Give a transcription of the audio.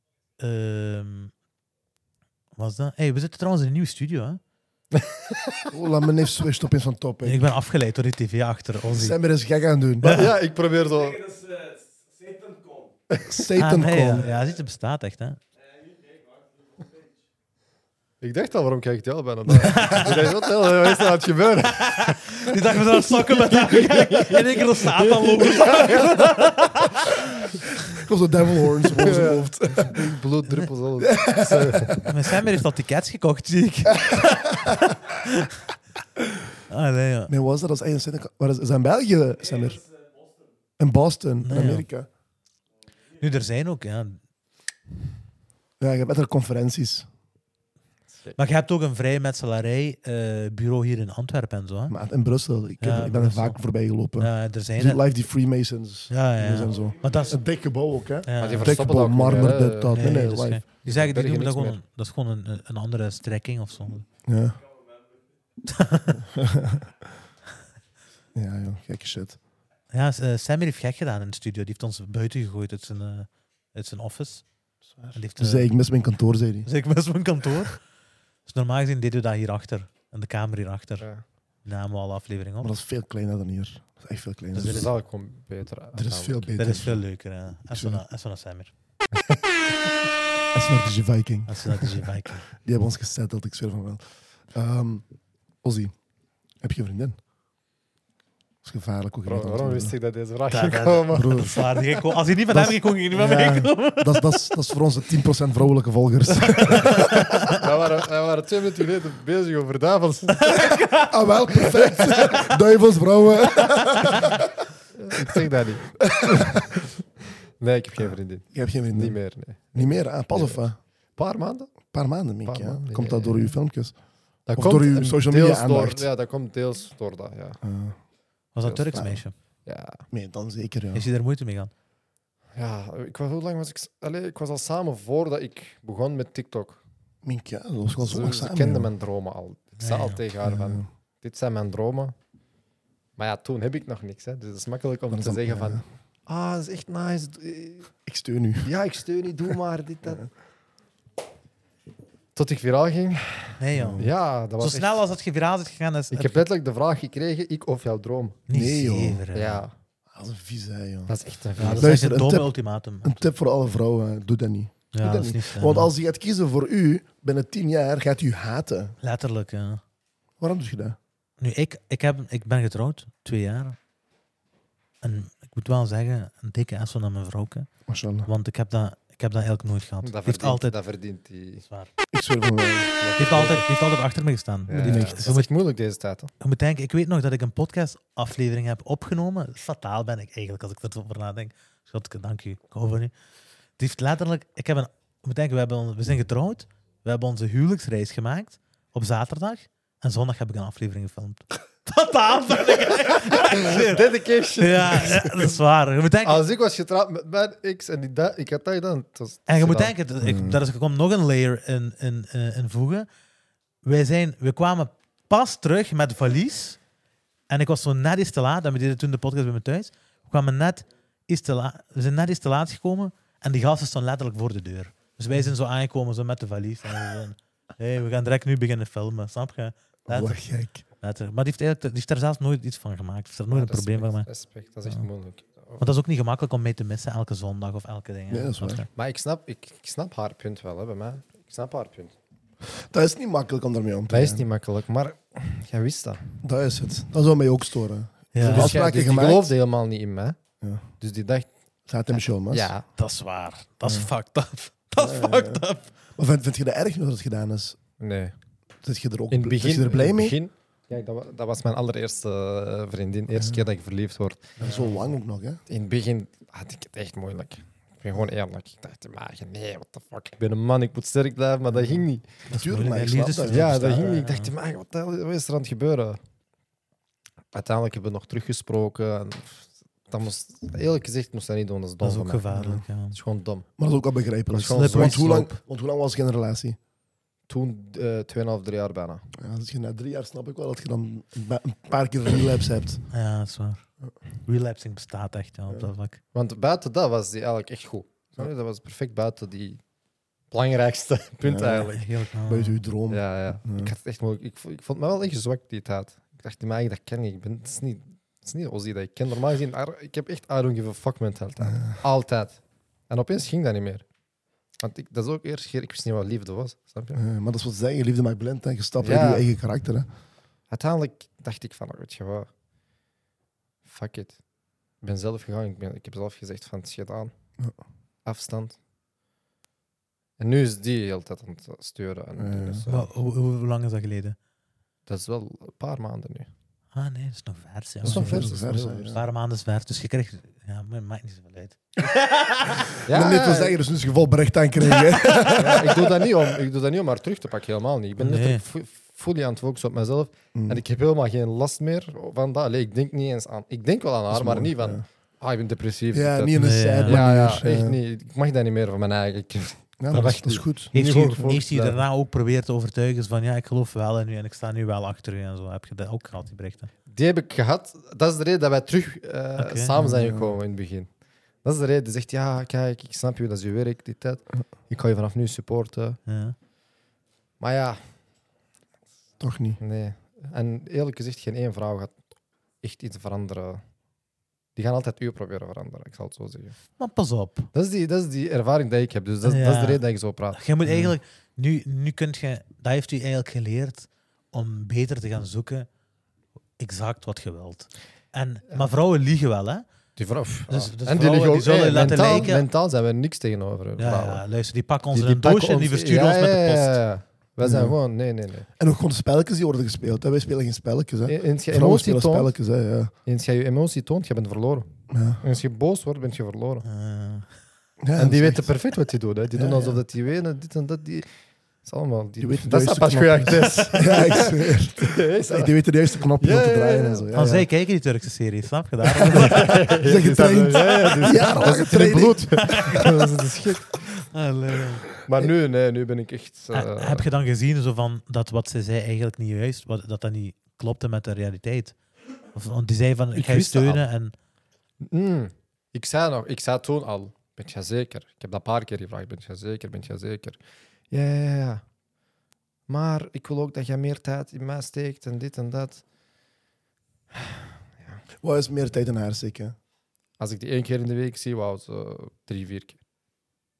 ehm, wat is dat? Hey, we zitten trouwens in een nieuwe studio, hè. Oh, laat me even switchen op in zo'n top. hè. Ik ben afgeleid door die tv achter ons. Zijn we er eens gek aan doen. Maar ja, ik probeer zo. Satan Ah, nee, ja, Con. ja, dit bestaat echt, hè. Ik dacht al, waarom kijk ik jou bijna? Ik dacht, Oh, wat de hel is er aan het gebeuren? Die dacht, we zijn aan het sokken met elkaar. En ik er Satan lopen. Ik was de devil horns boven zijn hoofd. Bloeddruppels, alles. Zo. Mijn Samir heeft al tickets gekocht, zie ik. ah, nee, ja. Nee, was dat als eigen Satan Con? Waar is, is dat in België, zijn er? In Boston, in Nee, ja. Amerika. Nu, er zijn ook, ja. Ja, je hebt met haar conferenties. Maar je hebt ook een vrijmetselarij eh bureau hier in Antwerpen en zo, hè. Maar in Brussel, ik, heb- Ja, ik ben er Brussel. vaak voorbij gelopen. Ja, er zijn Je ziet er. live die Freemasons. Ja, ja, Die zijn ja. zo. Maar dat is... Een dik gebouw ook, hè? Ja. Maar die Dik verstoppen dat gebouw, ook niet, marmer, hè. dit, dat. Nee, Nee, nee, dat is live. geen- Die zeggen, die Bergen noemen dat niks gewoon, dat is gewoon een, een andere strekking of zo. Ja. ja, joh, gekke shit. Ja, s- eh, Samir heeft gek gedaan in de studio. Die heeft ons buiten gegooid uit zijn, eh, uit zijn office. En die heeft, Toen eh, zei ik, mis mijn kantoor, zei hij. Dus ik was op mijn kantoor. Dus normaal gezien deden we dat hierachter. In de kamer hierachter. Ja. Namen we alle afleveringen Maar op. dat is veel kleiner dan hier. Dat is echt veel kleiner. Dus Dus er dat is- is eigenlijk gewoon beter. er is veel beter. Dat is veel leuker. hè. Als we Ik naar- als we naar Samir. En Snapchat Viking. Als we naar DJ Viking. Die hebben ons gesetteld, ik zweer van wel. Ehm Ozzy, heb je een vriendin? Dat is gevaarlijk. Ook Bro, waarom wist ik dat deze vraag Daar- ging daar- komen? Dat Broer, is waar, die ging gewoon- Als hij niet met Dat hem is- ging, kon hij niet met mij ja. komen. dat is- dat is- dat is voor onze 10% vrouwelijke volgers. Wij waren, wij waren twee minuten geleden bezig over duivels. ah wel, perfect. Duivels, vrouwen. ik zeg dat niet. nee, ik heb geen vriendin. Je hebt geen vriendin. Niet meer, nee. Niet meer, ah, pas of wat? Een Een paar maanden. paar maanden, denk Paar ik. ja. maanden, Komt ja, dat ja, door ja. uw filmpjes? Dat Of door uw een social deels media door- aandacht. Ja, dat komt deels door dat, ja. Eh, Was dat Ja, Turks ja. meisje? ja. nee, dan zeker, ja. Is hij daar moeite mee gaan? Ja, ik was, hoe lang was ik... s- Allee, ik was al samen voordat ik begon met TikTok. Mink, ja, dat was gewoon zo lang ze samen. kende joh. mijn dromen al. Ik zei Ja, al ja. tegen haar van, Ja. dit zijn mijn dromen. Maar ja, toen heb ik nog niks. Hè. Dus het is makkelijk om Dan is te dat- zeggen van... ja. Ah, dat is echt nice. Eh, Ik steun u. Ja, ik steun je, doe maar dit, dat. Tot ik viraal ging. Nee, joh. Ja, dat Zo was echt- snel als dat je viraal is gegaan, is Ik heb letterlijk de vraag gekregen, ik of jouw droom. niet Nee, joh. zever, hè. Ja, Ah, Dat is een vies, hè, joh. dat is echt een Ja, vraag. dat is echt Luister, een een domme tip. ultimatum. Een tip voor alle vrouwen, hè. doe dat niet. Ja, dat dat is niet. niet eh, slim. Want als je gaat kiezen voor u, binnen tien jaar gaat u haten. Letterlijk, ja. Waarom doe je dat? Nu, ik, ik, heb, ik ben getrouwd, twee jaar. En ik moet wel zeggen, een dikke asso naar mijn vrouwke. Mashallah. Want ik heb dat, ik heb dat eigenlijk nooit gehad. Die Dat heeft verdient, altijd, dat verdient die. zwaar. Ik zweer van wel. Die heeft altijd, die heeft altijd achter me gestaan. Ja, Die Het heeft- je, is moet, echt moeilijk deze tijd. hè. je moet denken, ik weet nog dat ik een podcastaflevering heb opgenomen. Fataal ben ik eigenlijk, als ik erover nadenk. Schatke, dank u. Ik hou van u. Die heeft letterlijk... Ik heb een, je moet denken, we, hebben, on- we zijn getrouwd. We hebben onze huwelijksreis gemaakt op zaterdag. En zondag heb ik een aflevering gefilmd. Fataal ben ik. echt. Dedication. Ja, ja, dat is waar. Je moet denken, Als ik was getrouwd met mijn ex en die da- ik had dat gedaan. het was- En je moet gedaan. denken, dat- Hmm. ik, daar is, er komt nog een layer in, in, eh, in voegen. Wij zijn, we kwamen pas terug met valies. En ik was zo net iets te laat. En we deden toen de podcast bij me thuis. We, kwamen net iets te laat, we zijn net iets te laat gekomen. En die gasten stonden letterlijk voor de deur. Dus wij zijn zo aangekomen zo met de valies. En we zijn, hey, we gaan direct nu beginnen filmen. Snap je? Wat Letterlijk, gek. letterlijk. Maar die heeft, eigenlijk, die heeft daar zelfs nooit iets van gemaakt. Heeft er nooit een Respect, probleem van gemaakt. Respect, dat is echt Ja. moeilijk. Want dat is ook niet gemakkelijk om mee te missen elke zondag of elke ding. hè. Ja, dat is waar. Maar ik snap, ik, ik snap haar punt wel, hè, bij mij. Ik snap haar punt. Dat is niet makkelijk om daarmee om te Dat gaan. is niet makkelijk, maar jij wist dat. Dat is het. Dat zou mij ook storen. Ja. Dus- Dus jij- Afspraken dus die gemaakt. geloofde helemaal niet in mij. Ja. Dus die dacht, Gaat hem show, mas. ja, Dat is waar. Dat is fucked up. Dat is fucked up. Maar vind, vind je dat erg nu dat het gedaan is? nee. Zit je er ook In het begin, zit je er blij in het mee? begin Kijk, dat, wa- dat was mijn allereerste eh, vriendin. Eerste keer dat ik verliefd word. Dat is zo lang ook nog, hè? In het begin had ik het echt moeilijk. Ik ben gewoon eerlijk. Ik dacht, maar nee, what the fuck. Ik ben een man, ik moet sterk blijven, maar dat ging niet. Natuurlijk, maar ik moeilijk, snap hè, liefdes- dat. Ja, bestaat, dat ging niet. hè, Ik dacht, ja. maar wat de hel is er aan het gebeuren? Uiteindelijk hebben we nog teruggesproken. En dat moest, eerlijk gezegd moest dat niet doen. Dat is dom Dat is van ook mij. gevaarlijk. Ja. Dat is gewoon dom. Maar dat is ook wel begrijpelijk. Dat is gewoon Want hoe, lang, zwangerschap. want hoe lang was je in een relatie? Toen, eh 2,5, 3 jaar bijna. Ja, als je na drie jaar snap ik wel dat je dan een ba- een paar keer een relapse hebt. ja, dat is waar. Relapsing bestaat echt ja, op Ja. dat vlak. Want buiten dat was die eigenlijk echt goed. Snap je? Dat was perfect buiten die belangrijkste punt Ja. eigenlijk. Heel knap. Buiten je droom. Ja, ja. Ja. Ik, had het echt moeilijk. ik, vo- ik vond me wel echt zwak die tijd. Ik dacht, die mij, dat ken ik. Ik Ben, het is niet, het is niet Ozzy dat ik ken. Normaal gezien, Ar- ik heb echt I don't give a fuck mentaliteit. Altijd. En opeens ging dat niet meer. Want ik, dat is ook eerst keer, ik wist niet wat liefde was. Snap je? Eh, maar dat is wat ze zeggen, liefde maakt blind en je stapt uit Ja. je eigen karakter. Hè. Uiteindelijk dacht ik van, weet je wat, fuck it. Ik ben zelf gegaan, ik, ben, ik heb zelf gezegd van, het is gedaan. Ja. Afstand. En nu is die heel de tijd aan het sturen. En Ja, doen, ja. dus, eh, Maar hoe, hoe- hoe lang is dat geleden? dat is wel een paar maanden nu. Ah nee, dat is nog vers. Ja. Dat is nog vers, dat is nog nog vers. vers, Een ja. paar maanden is vers, dus je krijgt... Ja, maar het maakt niet zoveel uit. Ja, maar dit wil zeggen, dus nu is het geval berecht aan krijgen. ja, ik, doe dat niet om, ik doe dat niet om haar terug te pakken, helemaal niet. Ik ben Nee. letterlijk fu- fully aan het focussen op mezelf. En ik heb helemaal geen last meer van dat. Allee, ik denk niet eens aan... Ik denk wel aan haar, maar niet van... Ah, ik ben depressief. Ja, Dat- niet in een Nee, ja. sad ja, ja, manier. echt Eh, niet. Ik mag dat niet meer van mijn eigen. Ik- Ja, Dat maar dat, mag is- dat is niet. goed. Heeft Nu hij, gewoon heeft hij volgens- daarna ook proberen te overtuigen van ja, ik geloof wel en, nu, en ik sta nu wel achter u en zo. Heb je dat ook gehad, die berichten? Die heb ik gehad. Dat is de reden dat wij terug eh, Oké. samen zijn gekomen in het begin. Dat is de reden. Die zegt, ja, kijk, ik snap je, dat is je werk, dit, dat. Ik ga je vanaf nu supporten. Ja. Maar ja, Toch niet. nee. En eerlijk gezegd, geen één vrouw gaat echt iets veranderen. Die gaan altijd u proberen veranderen, ik zal het zo zeggen. Maar pas op. Dat is die, dat is die ervaring die ik heb, dus dat, is- dat is Ja. de reden dat ik zo praat. Je moet eigenlijk, nu, nu kunt je, dat heeft u eigenlijk geleerd om beter te gaan zoeken exact wat je wilt. En, maar vrouwen liegen wel, hè? Die vrouw... ah. Dus- dus en die, vrouwen, liggen ook- die zullen hey, laten mentaal, lijken- mentaal zijn we niks tegenover Ja, vrouwen. ja, luister, die pakken ons Die- in die een doosje pakken en die ons- versturen ja, ons met de ja, post. ja, ja. Wij zijn gewoon, nee, nee, nee. En ook gewoon de spelletjes die worden gespeeld. Hè. Wij spelen geen spelletjes. Hè. Eens je Vrouwen emotie spelen toont, spelletjes. Hè, ja. eens je je emotie toont, je bent verloren. Ja. Als je boos wordt, ben je verloren. Eh, Ja, en dat is die echt- weten perfect wat je doet. Hè. Die Ja, doen alsof ja. dat die wenen, dit en dat. Die... Het is allemaal... Die... Die weten dat is juist pas te goed knappen. is. Ja, ik zweer. Is dat- Die weten de juiste knopjes Ja, om te ja, ja, draaien ja. en zo. Ja, Van ja. zij kijken die Turkse serie, snap je daar? Die zijn getraind. Ja, ja, dus- Ja, dat zit in het training. bloed. dat is- dat is gek. Allee. Maar nu, nee, nu ben ik echt... eh, Eh, heb je dan gezien zo van dat wat ze zei eigenlijk niet juist, wat, dat dat niet klopte met de realiteit? Of, want die zei van ik Ik ga je wist dat steunen en Mm. Ik zei nog, ik zei toen al, ben je zeker? Ik heb dat een paar keer gevraagd, ben je zeker, ben je zeker? Ja, ja, ja, ja. Maar ik wil ook dat je meer tijd in mij steekt en dit en dat. Wat is meer tijd in haar steken? Als ik die één keer in de week zie, wauw, zo drie, vier keer.